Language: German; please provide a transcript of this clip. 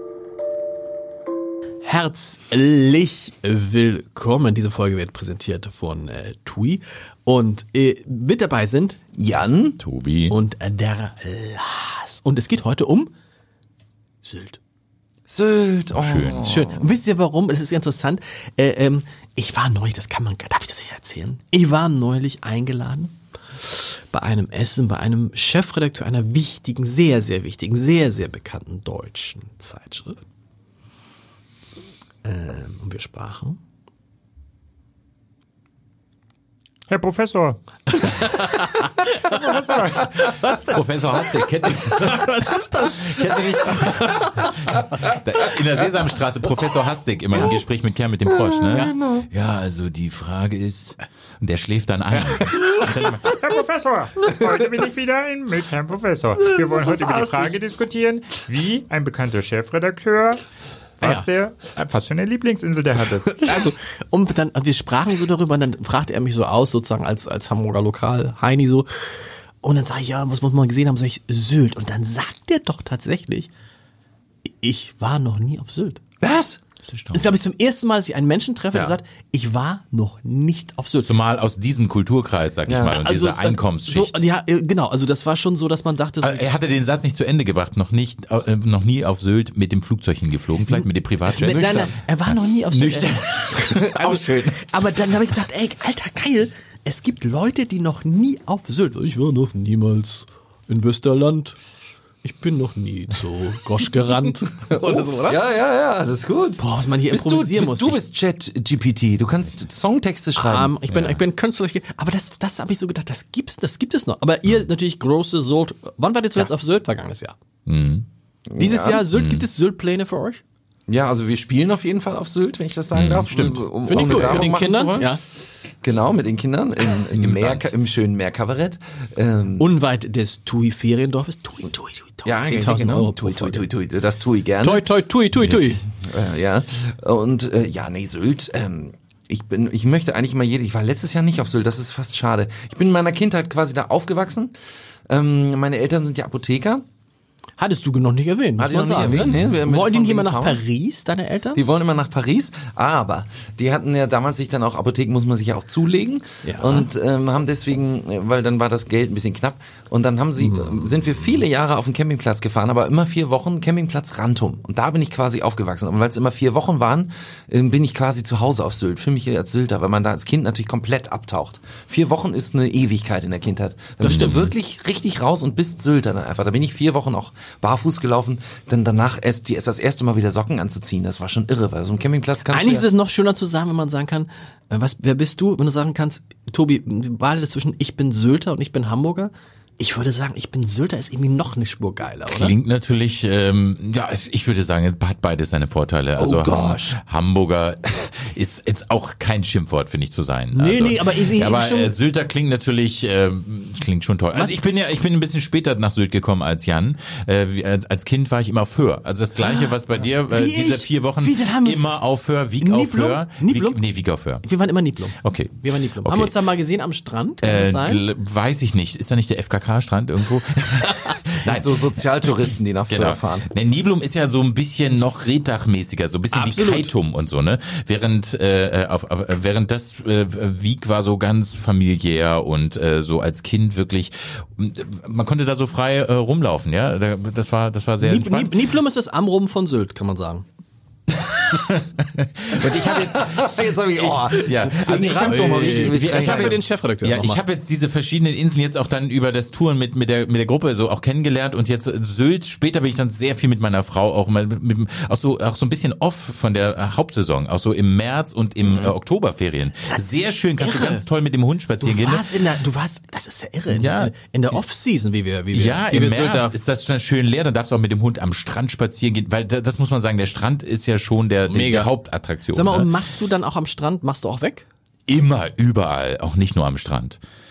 Herzlich willkommen. Diese Folge wird präsentiert von äh, Tui. Und äh, mit dabei sind Jan Tobi. und der Lars. Und es geht heute um Sylt. Sylt, oh. Schön. Schön. Und wisst ihr warum? Es ist interessant. Äh, ähm, ich war neulich, das kann man, darf ich das nicht erzählen? Ich war neulich eingeladen bei einem Essen, bei einem Chefredakteur einer wichtigen, sehr, sehr wichtigen, sehr, sehr bekannten deutschen Zeitschrift. Ähm, und wir sprachen. Herr Professor. Herr Professor. Professor Hastig, kennt ihr das? Was ist das? Kennt ihr nicht? Da- In der Sesamstraße, Professor Hastig, immer im Gespräch mit Kern mit dem Frosch, ne? Ja, also die Frage ist, und der schläft dann ein. Herr Professor. Heute bin ich wieder in, mit Herrn Professor. Wir wollen heute über die Frage diskutieren, wie ein bekannter Chefredakteur, was der, äh, was für eine Lieblingsinsel der hatte. Also, und dann, wir sprachen so darüber und dann fragte er mich so aus, sozusagen als, als Hamburger Lokal, Heini so. Und dann sage ich, ja, was muss man gesehen haben? Sag ich, Sylt. Und dann sagt er doch tatsächlich, ich war noch nie auf Sylt. Was? Das ist, glaube ich, zum ersten Mal, dass ich einen Menschen treffe, der Genau. Ja. sagt, ich war noch nicht auf Sylt. Zumal aus diesem Kulturkreis, sag ich mal, und Also dieser es ist- Einkommensschicht. Äh, So, ja, äh, genau, also das war schon so, dass man dachte, so, Aber er hatte den Satz nicht zu Ende gebracht, noch nicht, äh, noch nie auf Sylt mit dem Flugzeug hingeflogen, vielleicht mit dem Privatjet. Nein, nein, nein, er war noch nie auf Sylt. Nüchtern. Auch schön. Also, Aber dann habe ich gedacht, ey, alter, geil. Es gibt Leute, die noch nie auf Sylt. Ich war noch niemals in Westerland. Ich bin noch nie zu Gosch gerannt. Oder so, oder? Ja, ja, ja, das ist gut. Boah, was man hier bist du, improvisieren bist, muss. du bist Chat-GPT, du kannst Songtexte schreiben. Ähm, ich bin, ich bin künstlich. Aber das, das habe ich so gedacht, das gibt's, das gibt es noch. Aber ihr natürlich große Sylt. Wann wart ihr zuletzt auf Sylt? Vergangenes Jahr. Mhm. Dieses Jahr Sylt, gibt es Sylt-Pläne für euch? ja, also wir spielen auf jeden Fall auf Sylt, wenn ich das sagen darf. Stimmt. Um, Finde ich ohne Mhm. gut. Werbung Mit den machen zu Kindern? wollen. Ja. Genau, mit den Kindern im, im, Meer, Sand. im schönen Meerkabarett. Ähm, Unweit des Tui-Feriendorfes. Tui, Tui, Tui, Tui. ja, 10.000 genau. Euro pro Tui, tui, Folge. tui, tui, das tue ich gerne. Toi, toi, tui, tui, tui. Äh, ja. Und äh, ja, nee, Sylt. Ähm, ich bin, ich möchte eigentlich mal jede. Ich war letztes Jahr nicht auf Sylt. Das ist fast schade. Ich bin in meiner Kindheit quasi da aufgewachsen. Ähm, meine Eltern sind ja Apotheker. Hattest du noch nicht erwähnt, muss Hatte ich man noch sagen. nicht erwähnt, ne? ne? Wir- mit- Wollen die von nicht immer nach Frauen? Paris, deine Eltern? Die wollen immer nach Paris, aber die hatten ja damals sich dann auch Apotheken muss man sich ja auch zulegen Ja. und ähm, haben deswegen, äh, weil dann war das Geld ein bisschen knapp und dann haben sie Mhm. äh, sind wir viele Jahre auf den Campingplatz gefahren, aber immer vier Wochen Campingplatz Rantum und da bin ich quasi aufgewachsen und weil es immer vier Wochen waren, ähm, bin ich quasi zu Hause auf Sylt, fühle mich als Sylter, weil man da als Kind natürlich komplett abtaucht. Vier Wochen ist eine Ewigkeit in der Kindheit. Dann bist du wirklich richtig raus und bist Sylter dann einfach. Da bin ich vier Wochen auch barfuß gelaufen, denn danach erst, die, erst das erste Mal wieder Socken anzuziehen, das war schon irre, weil so ein Campingplatz kannst Eigentlich ist du ja, es noch schöner zu sagen, wenn man sagen kann, äh, was, wer bist du? Wenn du sagen kannst, Tobi, Wahl dazwischen, ich bin Sylter und ich bin Hamburger. Ich würde sagen, ich bin Sylter, ist irgendwie noch eine Spur geiler, oder? Klingt natürlich, ähm, ja, es- ich würde sagen, es hat beides seine Vorteile. Also Ham Oh gosh. Hamburger ist jetzt auch kein Schimpfwort, finde ich, zu sein. Nee, also, nee, aber irgendwie aber schon- äh, Sylter klingt natürlich, ähm, klingt schon toll. Also ich bin ja, ich bin ein bisschen später nach Sylt gekommen als Jan. Äh, wie, als, als Kind war ich immer auf Föhr. Also das Gleiche, was bei dir, äh, Ah, Wie diese ich. vier Wochen, Wie, dann haben wir uns- immer auf Föhr, Wieg auf Niblum? Föhr. Niblum? Wieg, nee, Wieg auf Föhr. Wir waren immer Niblum. Okay. Wir waren Niblum. Okay. Haben wir uns da mal gesehen am Strand, kann Äh, das sein? gl- weiß ich nicht. Ist da nicht der FKK-Strand irgendwo? Nein, so Sozialtouristen, die nach Genau. Föhr fahren. Ne, Niblum ist ja so ein bisschen noch Reddachmäßiger, so ein bisschen Absolut. wie Kaitum und so, ne? Während äh, auf, auf, während das äh, Wieg war so ganz familiär und äh, so als Kind wirklich man konnte da so frei äh, rumlaufen, ja? Da- Das war das war sehr Nib entspannt. Nib Niblum ist das Amrum von Sylt, kann man sagen. Und ich habe jetzt Jetzt hab ich, oh, ja, also ich habe Randturm hab ich- mit- ich hab für jetzt- den Chefredakteur Ja, noch mal. ich habe jetzt diese verschiedenen Inseln jetzt auch dann über das Touren mit mit der mit der Gruppe so auch kennengelernt und jetzt äh, Sylt. Später bin ich dann sehr viel mit meiner Frau auch mal mit, mit, auch so auch so ein bisschen off von der äh, Hauptsaison, auch so im März und im äh, Oktoberferien. Sehr schön, kannst Mhm. irre. du ganz toll mit dem Hund Du spazieren gehen. ne? warst in der, du warst, das ist ja irre, in, Ja. in der Off-Season, wie wir, wie wir, Ja, wie im wir März ist das schon schön leer, dann darfst du auch mit dem Hund am Strand spazieren gehen, weil da, das muss man sagen, der Strand ist ja schon der, der, Mega. der Hauptattraktion. Sag mal, ne? und machst du dann auch am Strand, machst du auch weg? immer überall, auch nicht nur am Strand.